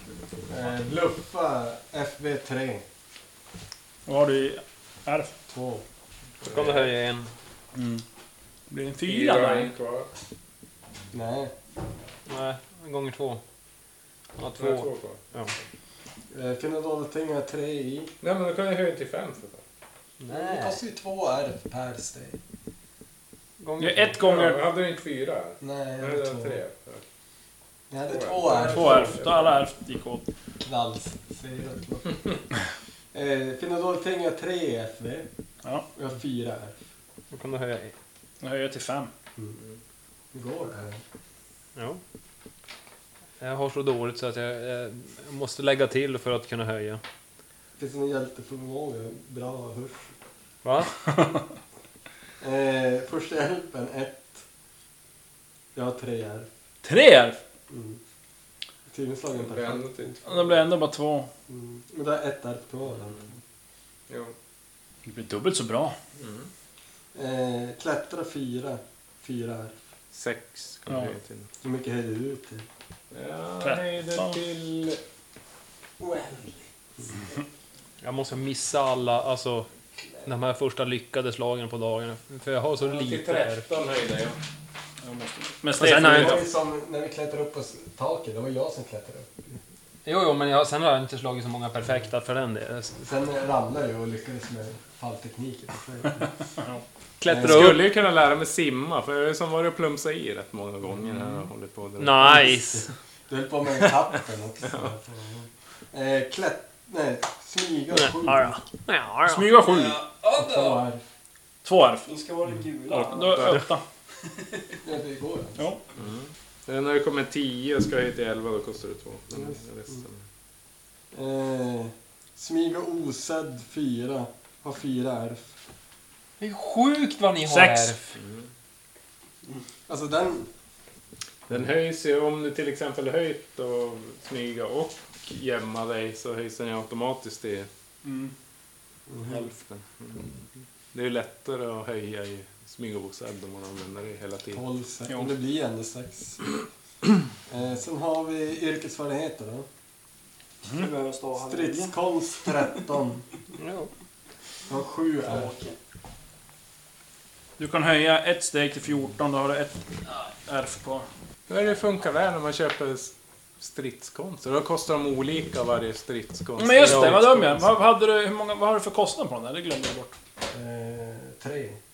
Eh, bluffa FV3. Vad har du i elf? 2. Då kan du höja en. Det blir en fyra Fyra har där. en kvar. Nej. Nej, gånger två. Ja, Nu har jag två. två kvar. Eh, Finna dolda ting har jag 3 i. Nej, men då kan jag höja till fem för fan. Det kostar ju 2 R per steg. Gånger Det är ett Ja, gånger men hade du inte fyra här? Nej, jag Nej, det hade var 2. tre. Ja. Jag hade 2 R. två elf. Då har alla elf gick åt. Valsserat. eh, Finna dolda ting har jag 3 i FV. Ja. Och jag har 4 R. Då kan du höja en. Nu höjer jag till fem. Hur går det här? Ja. Jag har så dåligt så att jag, eh, måste lägga till för att kunna höja. Finns det någon hjälteförmåga? Bra hörs. Va? Eh, första hjälpen 1. Jag har 3 R. Tre elf! Mm. Tydligen slog jag Det blir ändå typ- perfekt. till Och Då blir det ändå bara två. Mm. Men det är ett R kvar. Mm. Jo. Mm. Det blir dubbelt så bra. Eh, klättra fyra. Fyra är. Sex kan Ja. jag höja till. Hur mycket höjde du ut till? Ja, Tretton. höjde till... Jag måste missa alla, alltså de här första lyckade slagen på dagen. För jag har så Till lite här. 13 höjde jag. Men Och sen har jag Stefan, inte... som när vi klättrade upp på taket, det var jag som klättrade upp. Jo, jo, men jag, sen har jag inte slagit så många perfekta för den delen. Sen ramlade jag och lyckades med falltekniken. Klättra Jag skulle ju kunna lära mig simma, för jag har ju som varit och plumsa i rätt många gånger när jag har hållit på. och dragit. Nice! Du höll på med katten också. eh, klätt... Nej, smyga och skjut. Ja, då. Ja, då. smyga sju. Ja, Så då. här. Två arv. Då ska vara det gula. Mm. Då åtta. Ja, det går. Sen Eh, när det kommer 10 och ska jag hit till 11, då kostar det 2. Men resten. Eh, smyga osedd fyra. Har fyra ärf. Det är sjukt vad ni har Sex. här. Alltså den... Den höjs ju, om du till exempel höjt och smyga och gömma dig så höjs den ju automatiskt till Mm. hälften. Det är ju lättare att höja i smyga och osedd om man använder det hela tiden. Håll sig. Men det blir ändå sex. Eh, sen har vi yrkesfärdigheter då. Du behöver stå här. Stridskonst 13. Jo. Har sju ärf. Du kan höja ett steg till 14, då har du ett ärf på. Det här funkar väl när man köper s- stridskonst. Då kostar de olika varje stridskonst. Men just det, vad dum jag är. vad, hade du, hur många, vad har du för kostnad på den där? Det glömde jag bort. Eh, tre.